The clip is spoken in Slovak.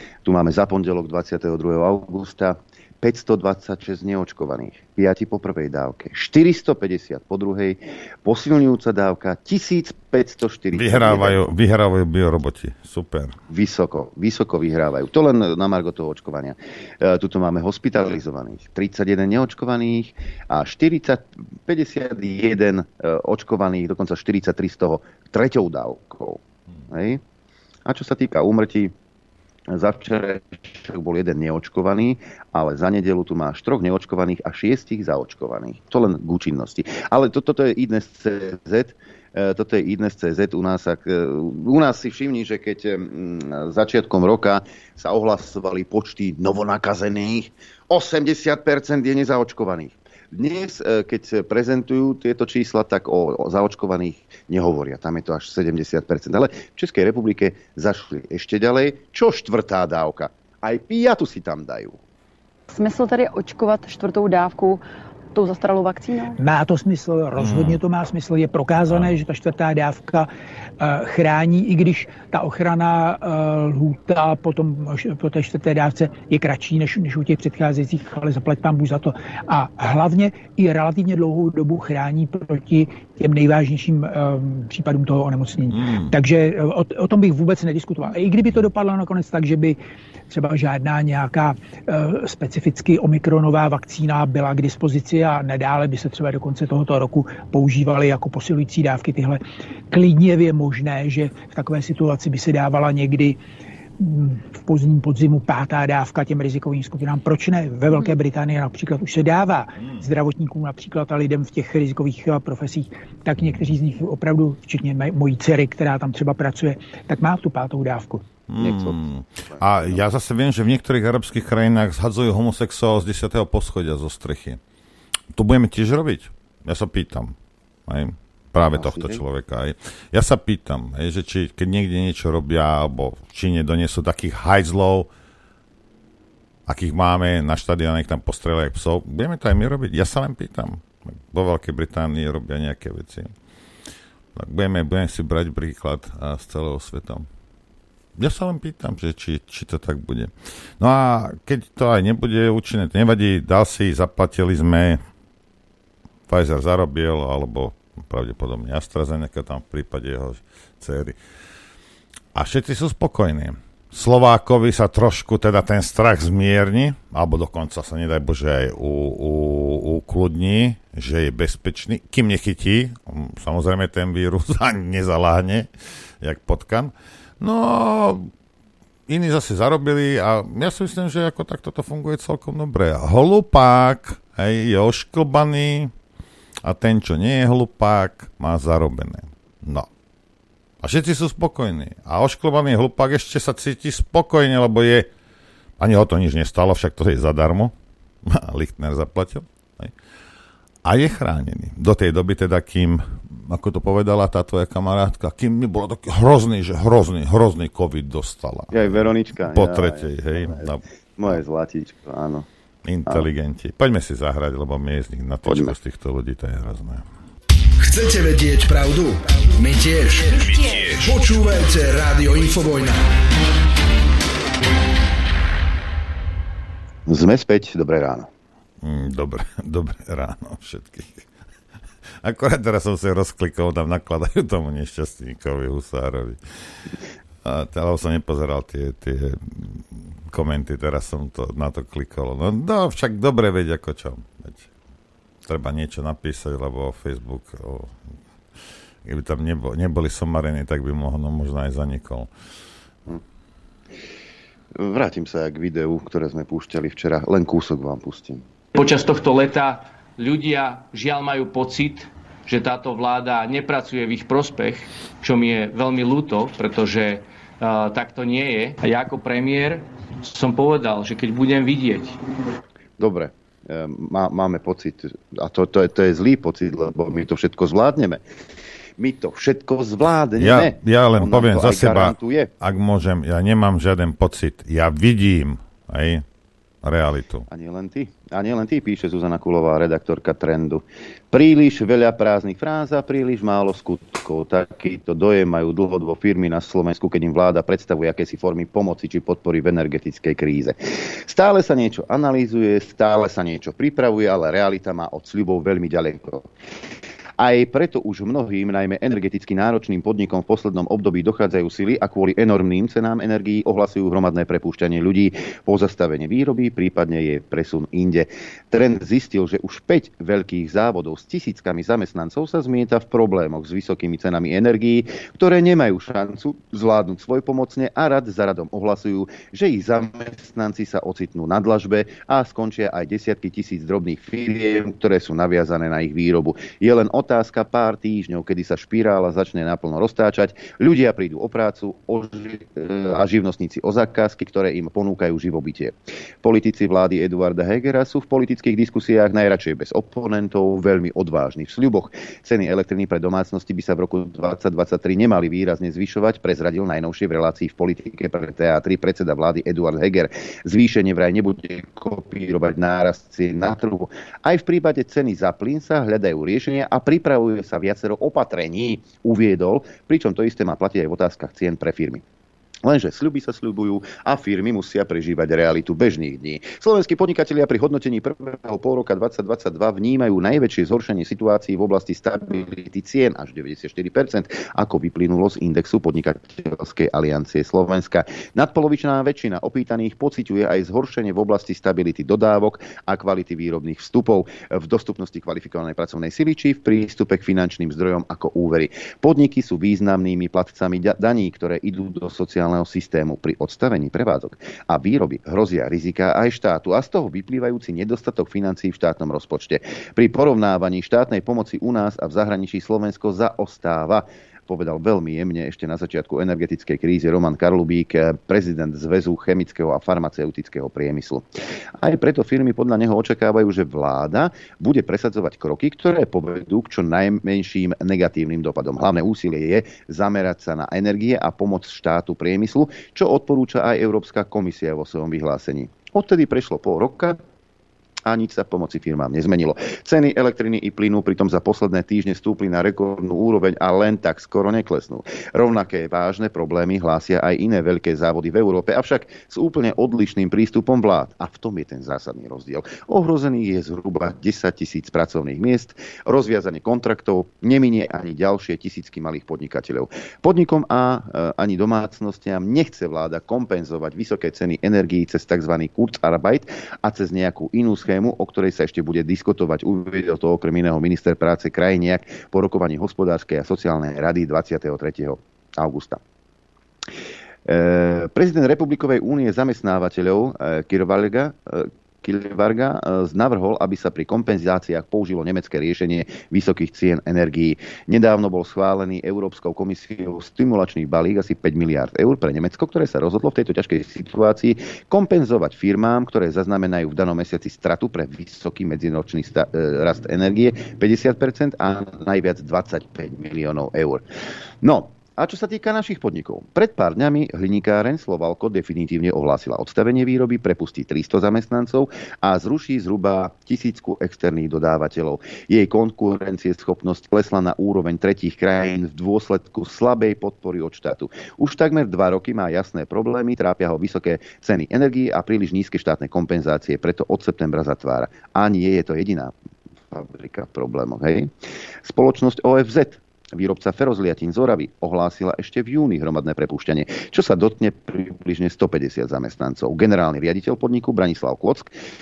Tu máme za pondelok 22. augusta 526 neočkovaných, 5 po prvej dávke, 450 po druhej, posilňujúca dávka 1540. Vyhrávajú, vyhrávajú bioroboti. Super. Vysoko, vysoko vyhrávajú. To len na margo toho očkovania. E, tuto máme hospitalizovaných, 31 neočkovaných a 40, 51 e, očkovaných, dokonca 43 z toho treťou dávkou. Hej. A čo sa týka úmrtí, za včerajšok bol jeden neočkovaný, ale za nedelu tu máš troch neočkovaných a šiestich zaočkovaných. To len k účinnosti. Ale to, toto je IDNES CZ. E, toto je Idnes CZ. U nás, ak, e, u nás si všimni, že keď e, začiatkom roka sa ohlasovali počty novonakazených, 80% je nezaočkovaných. Dnes, keď prezentujú tieto čísla, tak o, o zaočkovaných nehovoria. Tam je to až 70%. Ale v Českej republike zašli ešte ďalej. Čo štvrtá dávka? Aj piatu si tam dajú. Smysl tedy očkovat čtvrtou dávku tou zastaralou vakcínou? Má to smysl, rozhodně to má smysl. Je prokázané, že ta čtvrtá dávka uh, chrání, i když ta ochrana uh, lhůta potom, po té čtvrté dávce je kratší než, než u těch předcházejících, ale zaplať pán Bůh za to. A hlavně i relativně dlouhou dobu chrání proti těm nejvážnějším um, případům toho onemocnění. Hmm. Takže o, o tom bych vůbec nediskutoval. I kdyby to dopadlo nakonec tak, že by třeba žádná nějaká uh, specificky omikronová vakcína byla k dispozici a nadále by se třeba do konce tohoto roku používaly jako posilující dávky tyhle. Klidně je možné, že v takové situaci by se dávala někdy v pozdním podzimu pátá dávka těm rizikovým skupinám. Proč ne? Ve Velké Británii například už se dává zdravotníkům například a lidem v těch rizikových eh, profesích, tak někteří z nich opravdu, včetně mojí dcery, která tam třeba pracuje, tak má tu pátou dávku. Hmm. A ja zase viem, že v niektorých arabských krajinách zhadzujú homosexuál z 10. poschodia zo strechy. To budeme tiež robiť? Ja sa pýtam. Aj? Práve Asi tohto ne? človeka. Ja sa pýtam, aj, že či keď niekde niečo robia, alebo v Číne donesú takých hajzlov, akých máme na štadióne, tam postrelajú psov, budeme to aj my robiť? Ja sa len pýtam. Vo Veľkej Británii robia nejaké veci. Tak budeme, budeme si brať príklad z celého sveta. Ja sa len pýtam, že či, či to tak bude. No a keď to aj nebude účinné, to nevadí, dal si, zaplatili sme, Pfizer zarobil, alebo pravdepodobne AstraZeneca tam v prípade jeho céry. A všetci sú spokojní. Slovákovi sa trošku teda ten strach zmierni, alebo dokonca sa nedaj Bože aj ukludní, že je bezpečný, kým nechytí, samozrejme ten vírus a nezaláhne, jak potkan. No, iní zase zarobili a ja si myslím, že ako takto to funguje celkom dobre. Holupák hej, je ošklbaný a ten, čo nie je hlupák, má zarobené. No. A všetci sú spokojní. A ošklbaný hlupák ešte sa cíti spokojne, lebo je... Ani o to nič nestalo, však to je zadarmo. Lichtner zaplatil. Hej. A je chránený. Do tej doby teda, kým ako to povedala tá tvoja kamarátka, kým mi bolo taký hrozný, že hrozný, hrozný COVID dostala. Aj Veronička. Po ja, tretej, ja, hej. Ja, moje zlatíčko, áno. Inteligenti. Poďme si zahrať, lebo my z nich na z týchto ľudí, to je hrozné. Chcete vedieť pravdu? My tiež. My tiež. Počúvajte Rádio Infovojna. Sme späť, dobré ráno. Mm, dobre, dobré ráno všetkých. Akorát teraz som si rozklikol, tam nakladajú tomu nešťastníkovi Husárovi. A teda som nepozeral tie, tie komenty, teraz som to, na to klikol. No, no však dobre veď ako čo. Veď, treba niečo napísať, lebo Facebook, o, keby tam nebo, neboli somarení, tak by možno, možno aj zanikol. Vrátim sa k videu, ktoré sme púšťali včera. Len kúsok vám pustím. Počas tohto leta ľudia žiaľ majú pocit, že táto vláda nepracuje v ich prospech, čo mi je veľmi ľúto, pretože tak to nie je. A ja ako premiér som povedal, že keď budem vidieť... Dobre, e, má, máme pocit, a to, to, je, to je zlý pocit, lebo my to všetko zvládneme. My to všetko zvládneme. Ja, ja len On poviem za seba, garantuje. ak môžem, ja nemám žiaden pocit. Ja vidím, aj realitu. A nie len ty. A nie len ty, píše Zuzana Kulová, redaktorka Trendu. Príliš veľa prázdnych fráz a príliš málo skutkov. Takýto dojem majú dlhodobo firmy na Slovensku, keď im vláda predstavuje akési formy pomoci či podpory v energetickej kríze. Stále sa niečo analýzuje, stále sa niečo pripravuje, ale realita má od sľubov veľmi ďaleko. Aj preto už mnohým, najmä energeticky náročným podnikom v poslednom období dochádzajú sily a kvôli enormným cenám energií ohlasujú hromadné prepúšťanie ľudí, pozastavenie výroby, prípadne je presun inde. Trend zistil, že už 5 veľkých závodov s tisíckami zamestnancov sa zmieta v problémoch s vysokými cenami energií, ktoré nemajú šancu zvládnuť svoj pomocne a rad za radom ohlasujú, že ich zamestnanci sa ocitnú na dlažbe a skončia aj desiatky tisíc drobných firiem, ktoré sú naviazané na ich výrobu. Je len o otázka pár týždňov, kedy sa špirála začne naplno roztáčať, ľudia prídu o prácu o ži- e, a živnostníci o zákazky, ktoré im ponúkajú živobytie. Politici vlády Eduarda Hegera sú v politických diskusiách najradšej bez oponentov, veľmi odvážni v sľuboch. Ceny elektriny pre domácnosti by sa v roku 2023 nemali výrazne zvyšovať, prezradil najnovšie v relácii v politike pre teatri predseda vlády Eduard Heger. Zvýšenie vraj nebude kopírovať nárast na trhu. Aj v prípade ceny za plyn sa hľadajú riešenia a pripravuje sa viacero opatrení, uviedol, pričom to isté má platiť aj v otázkach cien pre firmy. Lenže sľuby sa sľubujú a firmy musia prežívať realitu bežných dní. Slovenskí podnikatelia pri hodnotení prvého pol roka 2022 vnímajú najväčšie zhoršenie situácií v oblasti stability cien až 94%, ako vyplynulo z indexu podnikateľskej aliancie Slovenska. Nadpolovičná väčšina opýtaných pociťuje aj zhoršenie v oblasti stability dodávok a kvality výrobných vstupov, v dostupnosti kvalifikovanej pracovnej sily či v prístupe k finančným zdrojom ako úvery. Podniky sú významnými platcami daní, ktoré idú do sociálnej sociálneho systému pri odstavení prevádzok a výroby hrozia rizika aj štátu a z toho vyplývajúci nedostatok financií v štátnom rozpočte. Pri porovnávaní štátnej pomoci u nás a v zahraničí Slovensko zaostáva povedal veľmi jemne ešte na začiatku energetickej krízy Roman Karlubík, prezident Zväzu chemického a farmaceutického priemyslu. Aj preto firmy podľa neho očakávajú, že vláda bude presadzovať kroky, ktoré povedú k čo najmenším negatívnym dopadom. Hlavné úsilie je zamerať sa na energie a pomoc štátu priemyslu, čo odporúča aj Európska komisia vo svojom vyhlásení. Odtedy prešlo pol roka, a nič sa v pomoci firmám nezmenilo. Ceny elektriny i plynu pritom za posledné týždne stúpli na rekordnú úroveň a len tak skoro neklesnú. Rovnaké vážne problémy hlásia aj iné veľké závody v Európe, avšak s úplne odlišným prístupom vlád. A v tom je ten zásadný rozdiel. Ohrozených je zhruba 10 tisíc pracovných miest, rozviazanie kontraktov, neminie ani ďalšie tisícky malých podnikateľov. Podnikom a e, ani domácnostiam nechce vláda kompenzovať vysoké ceny energií cez tzv. Kurzarbeit a cez nejakú inú schému schému, o ktorej sa ešte bude diskutovať. Uvedel to okrem iného minister práce Krajniak po rokovaní hospodárskej a sociálnej rady 23. augusta. E, prezident Republikovej únie zamestnávateľov e, Kirvalga e, Kilvarga e, navrhol, aby sa pri kompenzáciách použilo nemecké riešenie vysokých cien energií. Nedávno bol schválený Európskou komisiou stimulačný balík asi 5 miliard eur pre Nemecko, ktoré sa rozhodlo v tejto ťažkej situácii kompenzovať firmám, ktoré zaznamenajú v danom mesiaci stratu pre vysoký medziročný sta- e, rast energie 50% a najviac 25 miliónov eur. No, a čo sa týka našich podnikov, pred pár dňami hliníkáren Slovalko definitívne ohlásila odstavenie výroby, prepustí 300 zamestnancov a zruší zhruba tisícku externých dodávateľov. Jej konkurencieschopnosť klesla na úroveň tretích krajín v dôsledku slabej podpory od štátu. Už takmer dva roky má jasné problémy, trápia ho vysoké ceny energii a príliš nízke štátne kompenzácie, preto od septembra zatvára. A nie je to jediná fabrika problémov. Hej. Spoločnosť OFZ Výrobca ferozliatín z Oravy ohlásila ešte v júni hromadné prepušťanie, čo sa dotkne približne 150 zamestnancov. Generálny riaditeľ podniku Branislav Klock